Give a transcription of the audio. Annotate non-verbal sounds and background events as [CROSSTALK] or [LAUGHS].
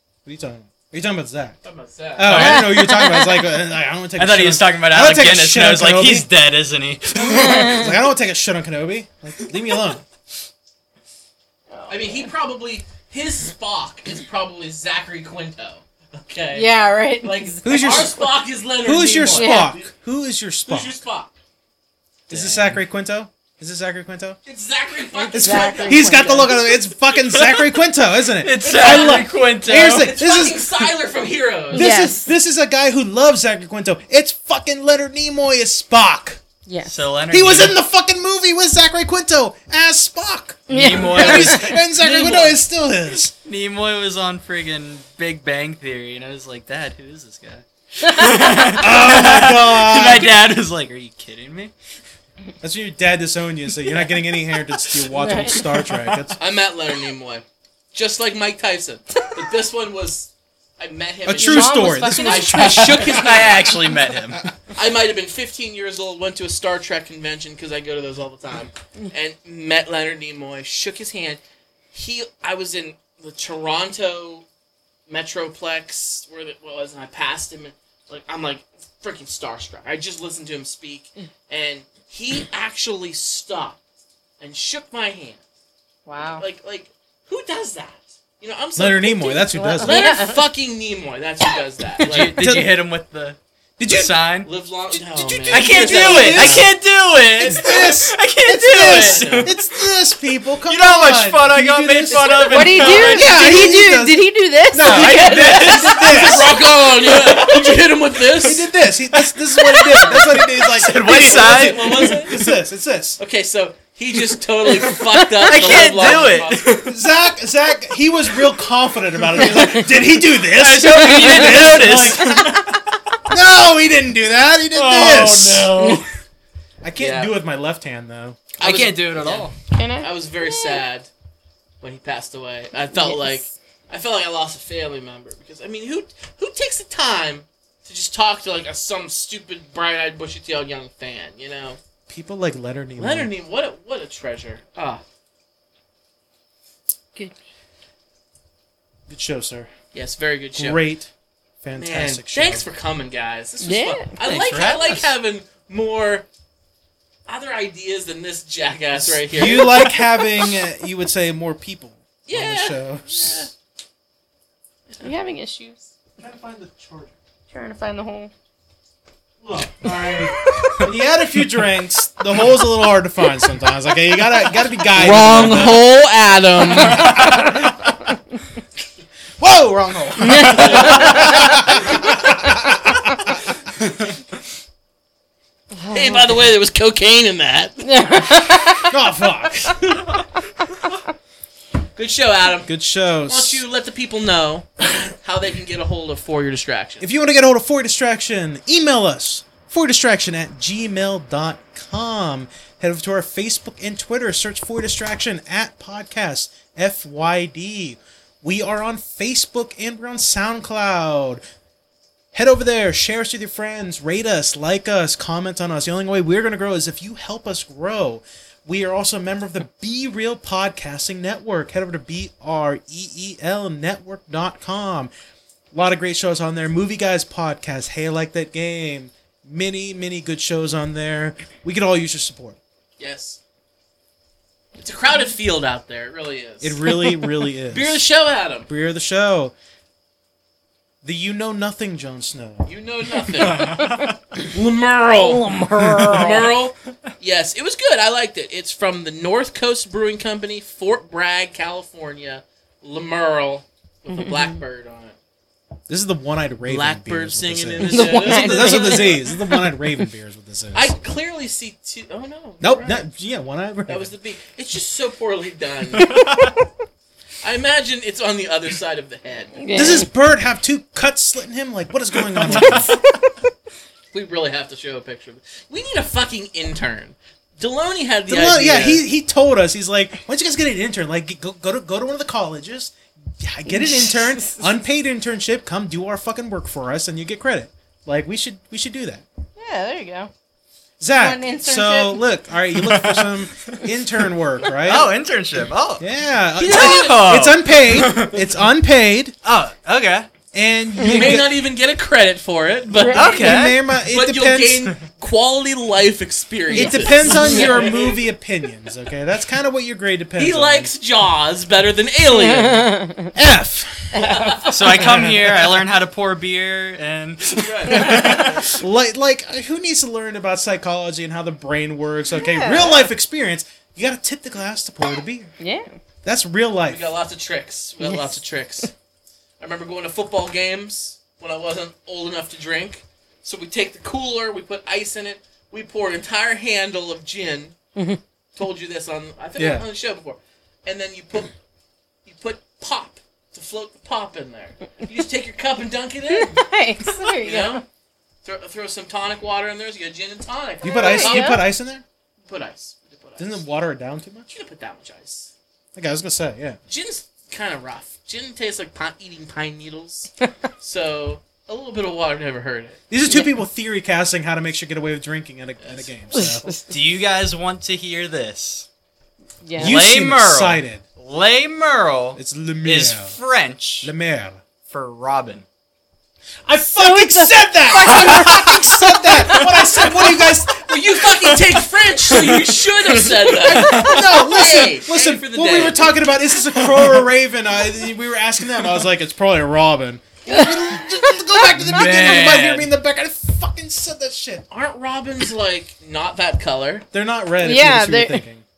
are you talking about? Are you talking about Zach? Talking about that. Oh, I don't know what you're talking about. It's like, uh, like, I don't want to take. I a thought he shit was on- talking about I don't Alec take a Guinness, shit and I on was like, Kenobi. he's dead, isn't he? It's like I don't want to take a shit on Kenobi. Like, leave me alone. Oh. I mean, he probably his Spock is probably Zachary Quinto. Okay. Yeah, right. Like Who's your our Sp- Spock is Leonard. Who's your Nimoy. Yeah. Spock? Who is your Spock? Who's your Spock? Is this Zachary Quinto? Is this Zachary Quinto? It's Zachary fucking It's Zachary Quinto. He's got the Quinto. look on him. It's fucking Zachary Quinto, isn't [LAUGHS] it? [LAUGHS] It's I Zachary love- Quinto. Here's the- It's This fucking is- Siler from Heroes. This Yes. is this is a guy who loves Zachary Quinto. It's fucking Leonard Nimoy as Spock. Yeah. So Leonard He was Nimoy- in the fucking movie with Zachary Quinto as Spock. And, he's, Nimoy. and Zachary Quinto is still his. Nimoy was on friggin' Big Bang Theory, and I was like, Dad, who is this [LAUGHS] guy? [LAUGHS] Oh [LAUGHS] my And my god! dad was like, Are you kidding me? That's when your dad disowned you and said you're not getting any inheritance till you watch old Star [LAUGHS] Trek. That's, I met Leonard Nimoy, just like Mike Tyson, but this one was. I met him. a in- [LAUGHS] true mom was story. This fucking was I, true. I shook his I actually met [LAUGHS] him. I might have been 15 years old, went to a Star Trek convention because I go to those all the time, and met Leonard Nimoy, shook his hand. He, I was in the Toronto Metroplex where it was, and I passed him, and like I'm like freaking starstruck. I just listened to him speak, and he actually stopped and shook my hand. Wow. Like, like who does that? You know, I'm so Leonard Nimoy. That's who does it. Leonard fucking Nimoy. That's who does [LAUGHS] that. Did you, Like, did you hit him with the, Did the you? sign? live long. No, did you man. do- I can't do it! I can't do it! It's this. [LAUGHS] I can't It's do this. it! It's this. People, come You know how on. much fun I Can you got do made this? fun of? What did he do? Yeah, did he he, do? does- Did he do this? No, I [LAUGHS] did this. It's this. Rock on, yeah. Did you hit him with He this? did this. He, this. This is what he did. That's what he did. He's [LAUGHS] like, what "Hey, side? What was it? It's this. It's this. Okay, so he just totally fucked up. I the can't lifelong do process. Zach. Zach. He was real confident about it. He was [LAUGHS] like, did he do I was this? hoping you didn't notice. No, Oh, he didn't do that. He did this. Oh, no. I can't Yeah. do it with my left hand though. I was- can't do it at yeah. all. Can I? I was very sad when he passed away. I felt Yes. like I felt like I lost a family member because I mean, who who takes the time to just talk to like a, some stupid bright-eyed, bushy-tailed young fan? You know, People like Leonard Mm-hmm. Nimoy. Leonard Nimoy, what a, what a treasure. Ah, Good. Good show, sir. yes, very good show. Great, Man, fantastic show. thanks for coming, guys. This was Yeah. fun. I Thanks like for I having like us. having more other ideas than this jackass right here. You like having, uh, you would say, more people on the yeah. show. Are you having issues? Trying to find the charger. Trying to find the [LAUGHS] hole. Look, when you add a few drinks, the hole's a little hard to find sometimes. Okay, you gotta gotta be [LAUGHS] guided. Wrong hole, Adam. [LAUGHS] Whoa, wrong hole. [LAUGHS] Hey, by the way, there was cocaine in that. oh fuck. Good show, Adam. Good show. Why don't you let the people know how they can get a hold of For Your Distraction? If you want to get a hold of For Distraction, email us fordistraction at gmail.com. Head over to our Facebook and Twitter. Search For Distraction at podcast FYD. We are on Facebook and we're on SoundCloud. Head over there, share us with your friends, rate us, like us, comment on us. The only way we're going to grow is if you help us grow. We are also a member of the Be Real Podcasting Network. Head over to B R E E L Network.com. A lot of great shows on there. Movie Guys podcast. Hey, I like that game. Many, many good shows on there. We could all use your support. Yes. It's a crowded field out there. It really is. [LAUGHS] It really, really is. Beer the show, Adam. Beer the show. The you know nothing, Jon Snow. You know nothing. [LAUGHS] Lemerle. Merle. Yes, it was good. I liked it. It's from the North Coast Brewing Company, Fort Bragg, California. Lemerle with a blackbird on it. This is the one-eyed raven. beer Blackbird is what this singing in [LAUGHS] is. the shadows. [LAUGHS] one-eyed That's what this is. This is the one-eyed raven beer is what this is. I clearly see two oh no. nope. you're right. Not, yeah, one-eyed raven. That was the beat. It's just so poorly done. I imagine it's on the other side of the head. [LAUGHS] Does this bird have two cuts slitting him? Like, what is going on? with this? We really have to show a picture. We need a fucking intern. Deloney had the Delon- idea. yeah, he he told us. He's like, why don't you guys get an intern? Like, go go to go to one of the colleges, yeah, get an intern, [LAUGHS] unpaid internship. Come do our fucking work for us, and you get credit. Like, we should we should do that. Yeah, there you go. Want an Zach, internship? so look, all right, you look for some intern work, right? Oh, internship. Oh. yeah, Oh. it's unpaid. [LAUGHS] It's unpaid, Oh, okay. and You you may get- not even get a credit for it, but Right. Okay. you may or might- it but depends. you'll gain quality life experience. [LAUGHS] It depends on your movie opinions, okay? That's kind of what your grade depends He on. likes Jaws better than [LAUGHS] Alien. [LAUGHS] F. [LAUGHS] So I come here, I learn how to pour beer, and [LAUGHS] [LAUGHS] Like, like who needs to learn about psychology and how the brain works? Okay, Yeah. real life experience. You gotta tip the glass to pour the beer. Yeah. That's real We life. got lots of tricks. We got Yes. lots of tricks. I remember going to football games when I wasn't old enough to drink. So we take the cooler, we put ice in it, we pour an entire handle of gin. Told you this on I think Mm-hmm. Yeah. on the show before. And then you put you put pop to float the pop in there. You just take your cup and dunk it in. [LAUGHS] Nice. There you You go. know? Throw, throw some tonic water in there. So you got gin and tonic. You put ice. You Yeah. put ice in there. Put ice. You put ice. Doesn't it water it down too much? You can put that much ice. Like I was gonna say, yeah. gin's kind of rough. Gin tastes like pine, eating pine [LAUGHS] needles, so a little bit of water never hurt it. These are two Yeah. people theory casting how to make sure get away with drinking at a, at a game. So. do you guys want to hear [LAUGHS] this? Yeah. You Lay seem Merle. excited. Le Merle It's Lemire. is French Lemire. for Robin. I fucking said that. I fucking said that. When I said, what do you guys? Well, you fucking take French, so you should have said that. [LAUGHS] No, listen, Hey, listen. hey for the what we day. were talking about is this a crow or a raven? I, we were asking them. I was like, it's probably a robin. Just go back to the beginning. Everybody hear me in the back. I fucking said that shit. Aren't robins like not that color? They're not red. If Yeah, yeah, they're they're- thinking.